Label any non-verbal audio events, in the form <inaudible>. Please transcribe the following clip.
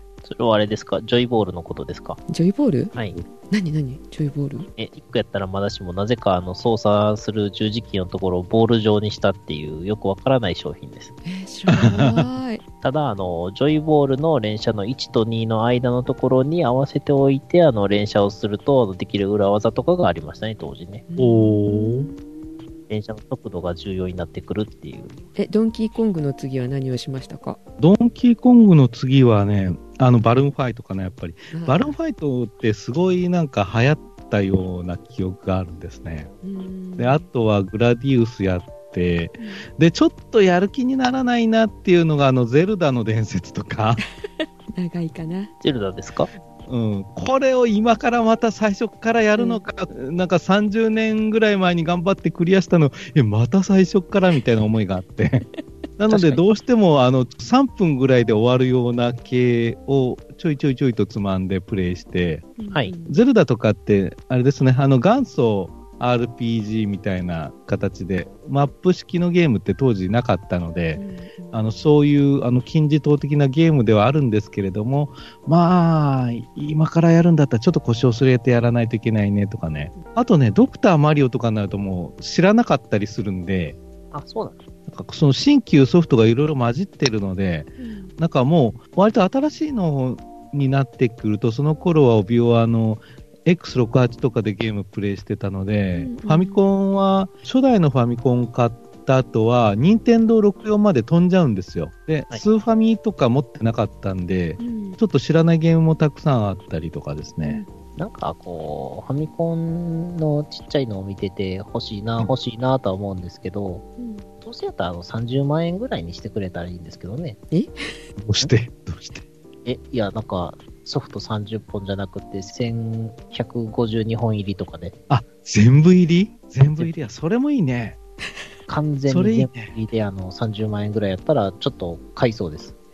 それはあれですかジョイボールのことですかジョイボールはい。何何ジョイボールえ、1個やったらまだしも、なぜかあの操作する十字キーのところをボール状にしたっていう、よくわからない商品です。えー、知らないただ、あの、ジョイボールの連射の1と2の間のところに合わせておいて、あの、連射をするとできる裏技とかがありましたね、当時ね。 <laughs> おー連射の速度が重要になってくるっていう。えドンキーコングの次は何をしましたかドンキーコングの次はねあのバルーンファイトかなやっぱりバルーンンファイトってすごいなんか流行ったような記憶があるんですねであとはグラディウスやってでちょっとやる気にならないなっていうのがあのゼルダの伝説とか長いかなゼルダですかうん、これを今からまた最初からやるのか、なんか30年ぐらい前に頑張ってクリアしたの、え、また最初からみたいな思いがあ <laughs> って。な確のかで、にどうしてもあの3分ぐらいで終わるような系をちょいちょいちょいとつまんでプレイして、はいゼルダとかって、あれですね、あの元祖 RPG みたいな形で、マップ式のゲームって当時なかったので、あのそういうあの金字塔的なゲームではあるんですけれども、まあ、今からやるんだったらちょっと腰を据えてやらないといけないねとかね。あとね、ドクターマリオとかになるともう知らなかったりするんで、あ、そうなんなんかその新旧ソフトがいろいろ混じってるので、なんかもう割と新しいのになってくると、その頃は帯をあの、X68 とかでゲームプレイしてたので、うんうんファミコンは、初代のファミコン買っった後は、任天堂64まで飛んじゃうんですよ。で、はいスーファミとか持ってなかったんで、うんちょっと知らないゲームもたくさんあったりとかですね。なんかこう、ファミコンのちっちゃいのを見てて、欲しいな、うん欲しいなとは思うんですけど、うんどうせやったらあの30万円ぐらいにしてくれたらいいんですけどね。どうして、どうして。え、いや、なんか、ソフト30本じゃなくて、1152本入りとかで、あ、全部入り全部入りや。それもいいね。完全それにいいね全部入りであの30万円ぐらいやったら、ちょっと買いそうです。